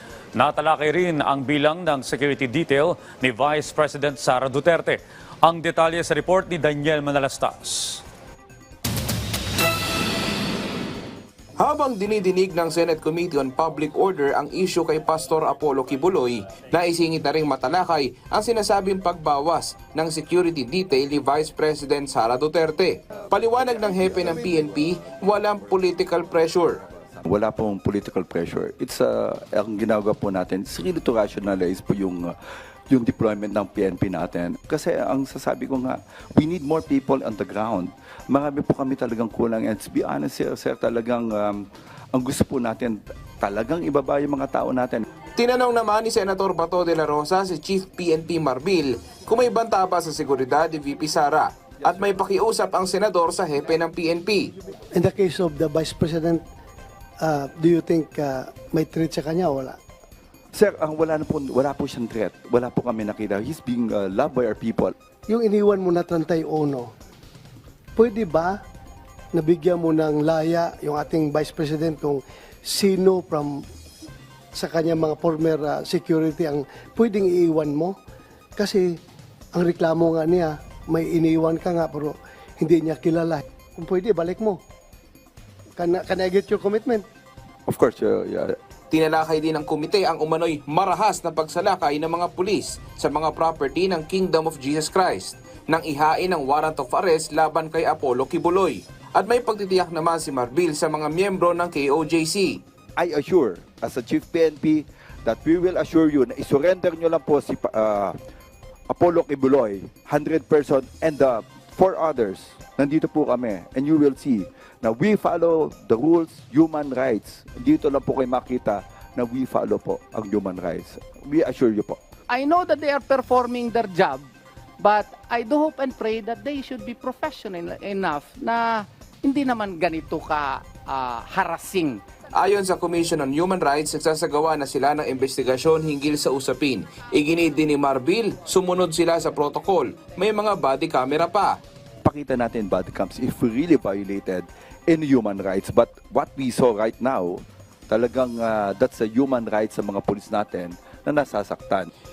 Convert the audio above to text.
Natalakay rin ang bilang ng security detail ni Vice President Sara Duterte. Ang detalye sa report ni Daniel Manalastas. Habang dinidinig ng Senate Committee on Public Order ang issue kay Pastor Apollo Kibuloy, naisingit na ring matalakay ang sinasabing pagbawas ng security detail ni Vice President Sara Duterte. Paliwanag ng hepe ng PNP, walang political pressure. Wala pong political pressure. It's uh, ang ginagawa po natin, is really to rationalize po yung uh, yung deployment ng PNP natin. Kasi ang sasabi ko nga, we need more people on the ground. Marami po kami talagang kulang. And to be honest, sir, sir talagang um, ang gusto po natin, talagang ibaba yung mga tao natin. Tinanong naman ni Senator Bato de la Rosa si Chief PNP Marbil kung may banta pa sa seguridad ni VP Sara at may pakiusap ang senador sa hepe ng PNP. In the case of the Vice President, uh, do you think uh, may threat sa kanya o wala? Sir, ang wala, na po, wala po siyang threat. Wala po kami nakita. He's being uh, loved by our people. Yung iniwan mo na 31, pwede ba nabigyan mo ng laya yung ating Vice President kung sino from sa kanya mga former uh, security ang pwedeng iiwan mo? Kasi ang reklamo nga niya, may iniwan ka nga pero hindi niya kilala. Kung pwede, balik mo. Can, can I get your commitment? Of course, uh, yeah, Tinalakay din ng komite ang umano'y marahas na pagsalakay ng mga pulis sa mga property ng Kingdom of Jesus Christ nang ihain ang warrant of arrest laban kay Apollo Kibuloy. At may pagtitiyak naman si Marbil sa mga miyembro ng KOJC. I assure, as a Chief PNP, that we will assure you na isurrender nyo lang po si uh, Apollo Kibuloy, 100% and the four others. Nandito po kami and you will see na we follow the rules, human rights. Dito lang po kayo makita na we follow po ang human rights. We assure you po. I know that they are performing their job, but I do hope and pray that they should be professional enough na hindi naman ganito ka ah, harassing. Ayon sa Commission on Human Rights, nagsasagawa na sila ng investigasyon hinggil sa usapin. Iginid din ni Marbil, sumunod sila sa protocol. May mga body camera pa. Pakita natin body cams if really violated any human rights. But what we saw right now, talagang uh, that's a human rights sa mga pulis natin na nasasaktan.